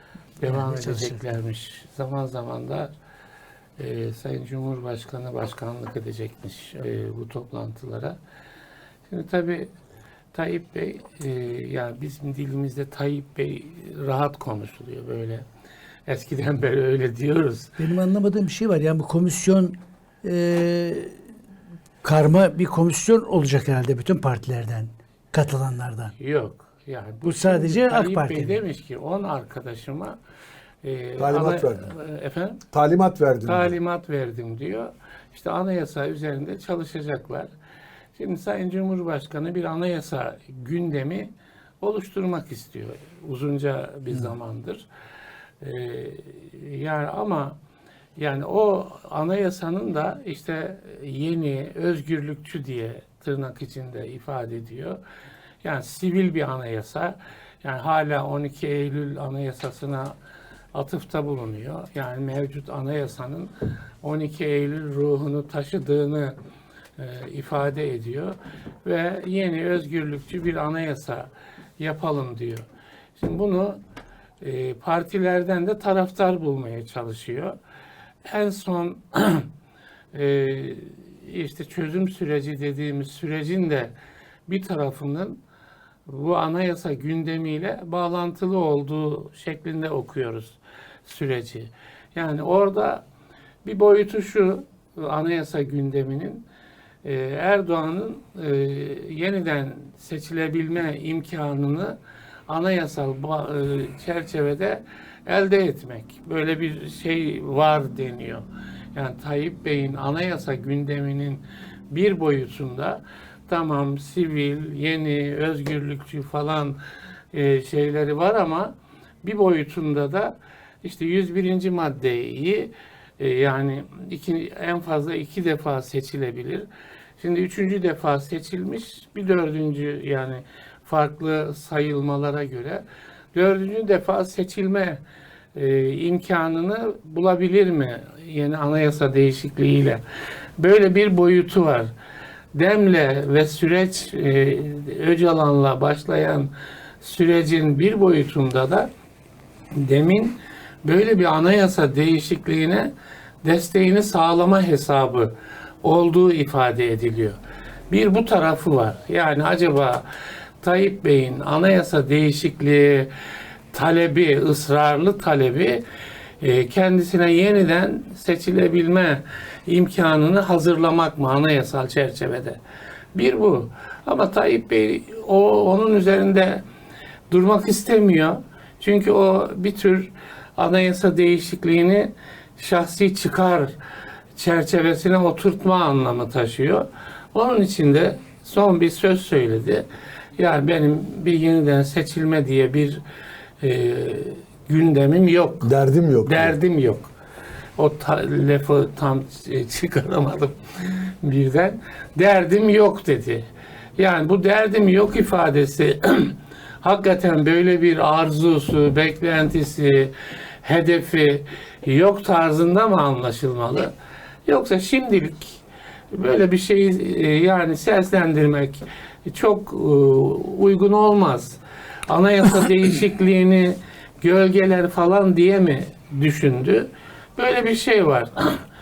devam Yani edeceklermiş. Zaman zaman da e, Sayın Cumhurbaşkanı başkanlık edecekmiş e, bu toplantılara. Şimdi tabii Tayyip Bey, e, yani bizim dilimizde Tayyip Bey rahat konuşuluyor böyle. Eskiden beri öyle diyoruz. Benim anlamadığım bir şey var. Yani bu komisyon e, karma bir komisyon olacak herhalde bütün partilerden, katılanlardan. Yok. Yani Bu sadece AK Parti'nin. Bey demiş ki 10 arkadaşıma e, Talimat ana- verdim. Efendim? Talimat verdim. talimat verdim diyor. İşte anayasa üzerinde çalışacaklar. Şimdi Sayın Cumhurbaşkanı bir anayasa gündemi oluşturmak istiyor uzunca bir zamandır. Ee, yani ama yani o anayasanın da işte yeni özgürlükçü diye tırnak içinde ifade ediyor. Yani sivil bir anayasa. Yani hala 12 Eylül anayasasına atıfta bulunuyor. Yani mevcut anayasanın 12 Eylül ruhunu taşıdığını e, ifade ediyor ve yeni özgürlükçü bir anayasa yapalım diyor. Şimdi bunu e, partilerden de taraftar bulmaya çalışıyor. En son e, işte çözüm süreci dediğimiz sürecin de bir tarafının bu anayasa gündemiyle bağlantılı olduğu şeklinde okuyoruz süreci. Yani orada bir boyutu şu anayasa gündeminin e, Erdoğan'ın e, yeniden seçilebilme imkanını anayasal e, çerçevede elde etmek. Böyle bir şey var deniyor. Yani Tayyip Bey'in anayasa gündeminin bir boyutunda tamam sivil, yeni, özgürlükçü falan e, şeyleri var ama bir boyutunda da işte 101. maddeyi e, yani iki, en fazla iki defa seçilebilir. Şimdi üçüncü defa seçilmiş, bir dördüncü yani farklı sayılmalara göre dördüncü defa seçilme e, imkanını bulabilir mi yeni anayasa değişikliğiyle? Böyle bir boyutu var. Demle ve süreç e, Öcalan'la başlayan sürecin bir boyutunda da demin böyle bir anayasa değişikliğine desteğini sağlama hesabı olduğu ifade ediliyor. Bir bu tarafı var. Yani acaba Tayyip Bey'in anayasa değişikliği talebi, ısrarlı talebi e, kendisine yeniden seçilebilme imkanını hazırlamak mı anayasal çerçevede? Bir bu. Ama Tayyip Bey o onun üzerinde durmak istemiyor. Çünkü o bir tür anayasa değişikliğini şahsi çıkar çerçevesine oturtma anlamı taşıyor. Onun için de son bir söz söyledi. Yani benim bir yeniden seçilme diye bir e, gündemim yok. Derdim yok. Derdim yok. O ta- lafı tam e, çıkaramadım birden. Derdim yok dedi. Yani bu derdim yok ifadesi hakikaten böyle bir arzusu, beklentisi, hedefi yok tarzında mı anlaşılmalı? Yoksa şimdilik böyle bir şeyi e, yani seslendirmek çok e, uygun olmaz. Anayasa değişikliğini gölgeler falan diye mi düşündü? Böyle bir şey var.